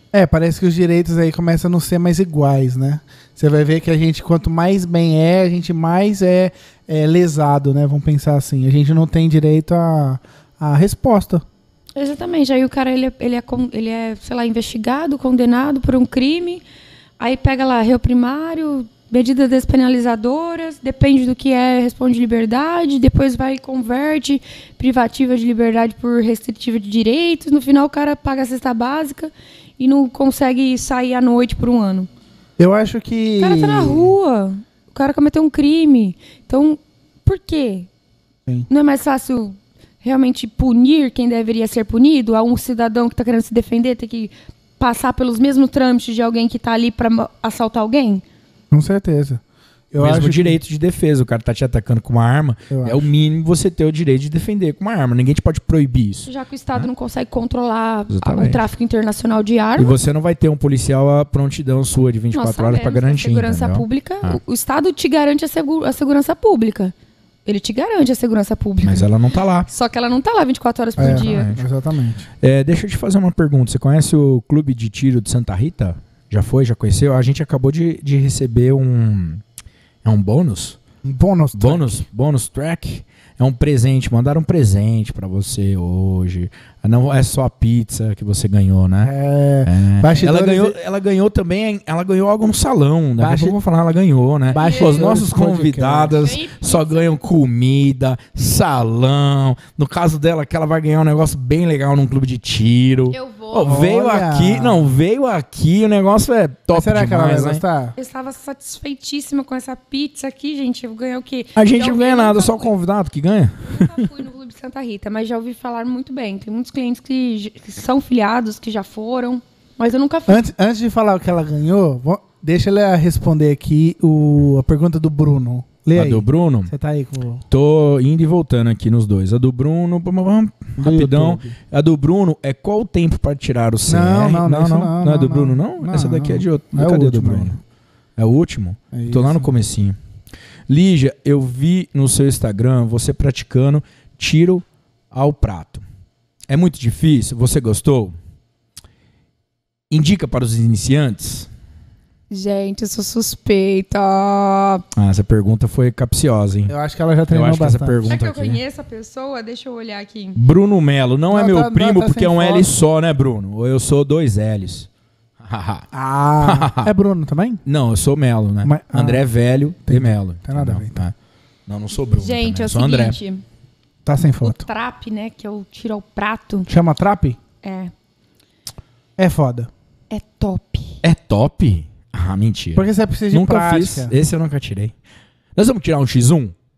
É, parece que os direitos aí começam a não ser mais iguais, né? Você vai ver que a gente, quanto mais bem é, a gente mais é, é lesado, né? Vamos pensar assim. A gente não tem direito à à resposta. Exatamente. Aí o cara ele é, ele é, con- ele é, sei lá, investigado, condenado por um crime. Aí pega lá réu primário, medidas despenalizadoras, depende do que é, responde liberdade, depois vai e converte privativa de liberdade por restritiva de direitos. No final o cara paga a cesta básica e não consegue sair à noite por um ano. Eu acho que. O cara tá na rua. O cara cometeu um crime. Então, por quê? Sim. Não é mais fácil realmente punir quem deveria ser punido? A um cidadão que tá querendo se defender ter que passar pelos mesmos trâmites de alguém que tá ali pra ma- assaltar alguém? Com certeza. Eu mesmo acho direito de defesa. O cara tá te atacando com uma arma. Eu É o mínimo você ter o direito de defender com uma arma. Ninguém te pode proibir isso. Já que o Estado não consegue controlar a- É. Exatamente. o tráfico internacional de E armas. você não vai ter um policial a prontidão sua de 24 nós horas sabemos pra que a garantir. é, segurança entendeu? pública, Ah. o, o Estado te garante a, segu- a segurança pública. Ele te garante a segurança pública. Mas ela não tá lá. Só que ela não tá lá 24 horas por É, dia. exatamente. Exatamente. É, deixa eu te fazer uma pergunta. Você conhece o Clube de Tiro de Santa Rita? Já foi? Já conheceu? A gente acabou de, de receber um. É um bônus? Um bônus. Bônus? Bônus track? É um presente. Mandaram um presente pra você hoje. Não é só a pizza que você ganhou, né? É, É. Bastidores Ela ganhou, e- ela ganhou também, ela ganhou algo no salão, né? Basti- Daqui a pouco eu vou falar, ela ganhou, né? Bastidores Os nossos podcast. convidados só ganham comida, salão. No caso dela, que ela vai ganhar um negócio bem legal num clube de tiro. Eu vou. Ó, veio Olha! aqui, não, veio aqui, o negócio é top Mas será que ela vai demais, né? gostar? Eu estava satisfeitíssima com essa pizza aqui, gente. Eu vou ganhar o quê? A gente Já não ouvi- ganha nada, nunca só o fui- convidado que ganha. Nunca fui no Clube de Santa Rita, mas já ouvi falar muito bem. Tem muitos clientes que, j- que são filiados, que já foram, mas eu nunca fui. Antes, antes de falar o que ela ganhou, vo- deixa ela responder aqui o, a pergunta do Bruno. Lê A aí. do Bruno, Você tá aí com tô indo e voltando aqui nos dois. A do Bruno, bam, bam, bam, o rapidão. YouTube. A do Bruno é qual o tempo para tirar o CR? Não, não, não, não. isso não, não, é não, do Bruno, não? não. Essa daqui Não, é de outro. não. É o Cadê a do último, Bruno? É o último? É Tô lá isso. no comecinho. Lígia, eu vi no seu Instagram você praticando tiro ao prato. É muito difícil? Você gostou? Indica para os iniciantes? Gente, eu sou suspeita. Ah, essa pergunta foi capciosa, hein? Eu acho que ela já Eu, treinou acho que essa bastante. pergunta Será que eu aqui- conheço a pessoa? Deixa eu olhar aqui. Bruno Melo, não, é Não, meu tá- não, primo tá porque é sem um L foto. só, né, Bruno? Ou eu sou dois L's. Ah, é Bruno também? não, eu sou Melo, né? Mas- ah. André Velho de Melo. Tem nada a ver, então. entendeu? É. Não, não sou Bruno. Gente, também, é o né? sou André. seguinte. Tá sem O foto. trap, né? Que é o tiro ao prato. Chama Trap? É, É foda. é top. É top? Ah, mentira. Porque você precisa de nunca prática. fiz. Esse eu nunca tirei. Nós vamos tirar um X1?